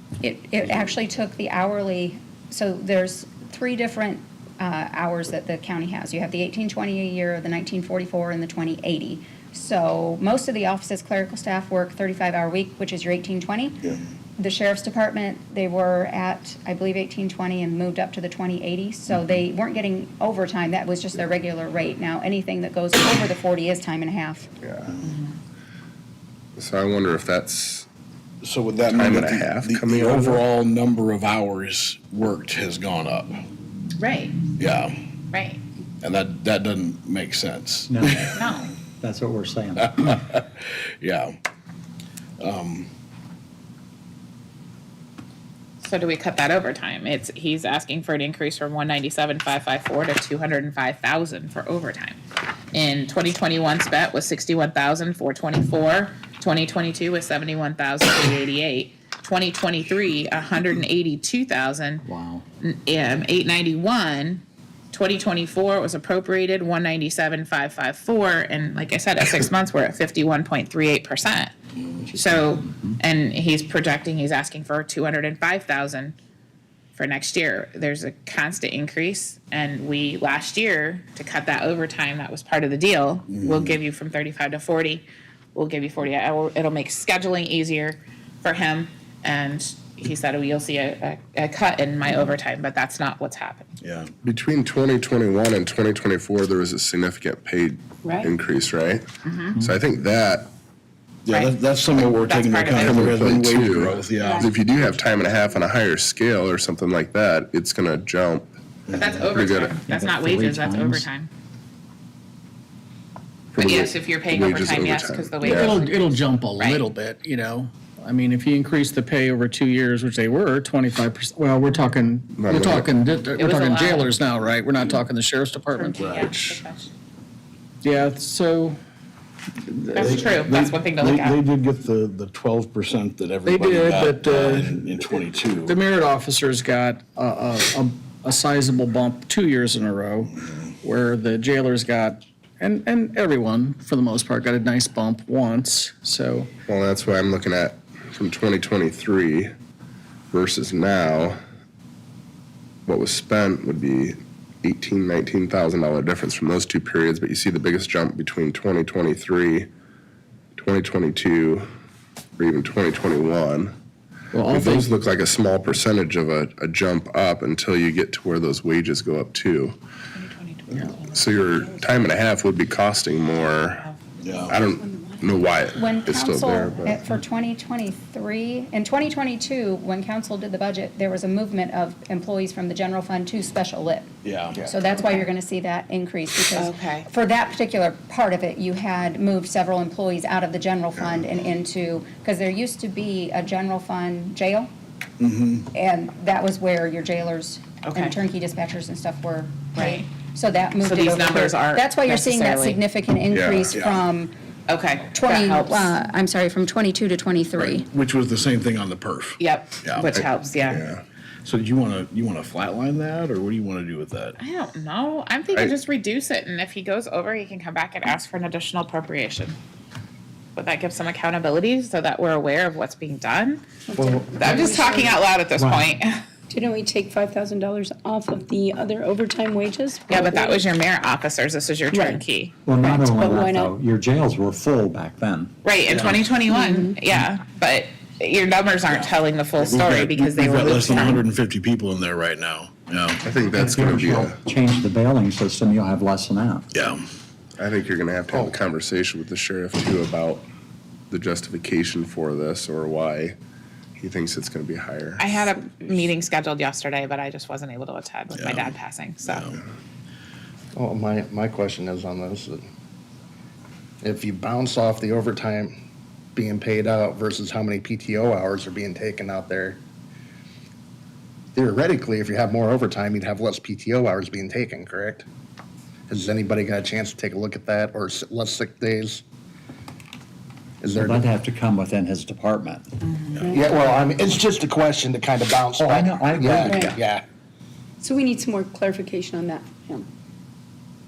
It, it actually took the hourly, so there's three different uh, hours that the county has. You have the eighteen twenty a year, the nineteen forty-four, and the twenty eighty. So most of the offices clerical staff work thirty-five hour week, which is your eighteen twenty. The sheriff's department, they were at, I believe, eighteen twenty and moved up to the twenty eighty. So they weren't getting overtime, that was just their regular rate. Now, anything that goes over the forty is time and a half. Yeah. So I wonder if that's, So would that Time and mean that a half the, the- coming the over? overall number of hours worked has gone up? Right, Yeah, right. and that, that doesn't make sense. No, No, that's what we're saying. Yeah, so do we cut that overtime? It's, he's asking for an increase from one ninety-seven, five, five, four to two hundred and five thousand for overtime. In twenty twenty-one, spent was sixty-one thousand, four twenty-four. Twenty twenty-two was seventy-one thousand, eight eighty-eight. Twenty twenty-three, a hundred and eighty-two thousand, Wow. um, eight ninety-one. Twenty twenty-four was appropriated, one ninety-seven, five, five, four, and like I said, at six months, we're at fifty-one point three eight percent. So, Mm-hmm. and he's projecting, he's asking for two hundred and five thousand for next year. There's a constant increase, and we, last year, to cut that overtime, that was part of the deal, Mm-hmm. we'll give you from thirty-five to forty, we'll give you forty, hour- it'll make scheduling easier for him, and he said, "Oh, you'll see a, a, a cut in my overtime, but that's not what's happened. yeah. between twenty twenty-one and twenty twenty-four, there was a significant paid Right. Mm-hmm. increase, right? So I think that Yeah, Right. that, that's something we're That's taking into part of it. account. There has been Point wage two, growth, yeah. is If you do have time and a half on a higher scale or something like that, it's gonna jump. But that's Mm-hmm. Pretty good. overtime, that's Yeah, not but three wages, that's times. overtime. But Probably yes, if you're paying wages overtime, yes, 'cause the Yeah. It'll, it'll jump a Right. little bit, you know? I mean, if you increase the pay over two years, which they were, twenty-five percent, well, we're talking, Not we're really. talking, we're was a talking lot. jailers now, right? We're not talking the sheriff's From- department. yeah, good question. Yeah, so That's true, that's one thing to They- look They at. did get the, the twelve percent that everybody did, got but, uh, uh, in in twenty-two. the merit officers got a, a, a- a sizable bump two years in a row, where the jailers got, and, and everyone, for the most part, got a nice bump once, so. Well, that's why I'm looking at from 2023 versus now. What was spent would be 18, 19 thousand dollar difference from those two periods, but you see the biggest jump between 2023, 2022, or even 2021. Well, all But things those look like a small percentage of a, a jump up until you get to where those wages go up too. So your time and a half would be costing more. I don't know why it- When it's still council, there, but. at- for 2023, in 2022, when council did the budget, there was a movement of employees from the general fund to special lit. Yeah. So that's why you're going to see that increase, because Okay. for that particular part of it, you had moved several employees out of the general fund and into, because there used to be a general fund jail. Mm-hmm. And that was where your jailers Okay. and turnkey dispatchers and stuff were Right. paid. So that moved So it these over there. numbers aren't That's why you're seeing that necessarily- significant increase yeah. from Okay, that 20, helps. uh, I'm sorry, from 22 to 23. Which was the same thing on the perf. Yep, Yeah. which helps, yeah. So do you wanna, you wanna flatline that, or what do you wanna do with that? I don't know, I'm thinking I- just reduce it, and if he goes over, he can come back and ask for an additional appropriation. But that gives some accountability so that we're aware of what's being done. I'm just talking out loud at this point. Didn't we take five thousand dollars off of the other overtime wages? Yeah, but that was your merit officers, this is your Right. turnkey. Well, not only but why that, though, not? your jails were full back then. Right, in twenty twenty-one, yeah, but your numbers aren't telling the full We've got- story because they we've were got Less looped than hundred in. and fifty people in there right now, yeah, I think that's If gonna you be a, help Change the bailing system, you'll have less than that. yeah. I think you're gonna have to have a conversation with the sheriff too about the justification for this or why he thinks it's gonna be higher. I had a meeting scheduled yesterday, but I just wasn't able to attend with my Yeah. dad passing, so. Well, Oh, my, my question is on this, that if you bounce off the overtime being paid out versus how many PTO hours are being taken out there, theoretically, if you have more overtime, you'd have less PTO hours being taken, correct? Has anybody got a chance to take a look at that, or s- less sick days? Is there, Well, That'd have to come within his department. yeah, well, I mean, it's just a question to kind of bounce Oh, back. I know, I agree Yeah, with you. Yeah, So we need some more clarification on that from him.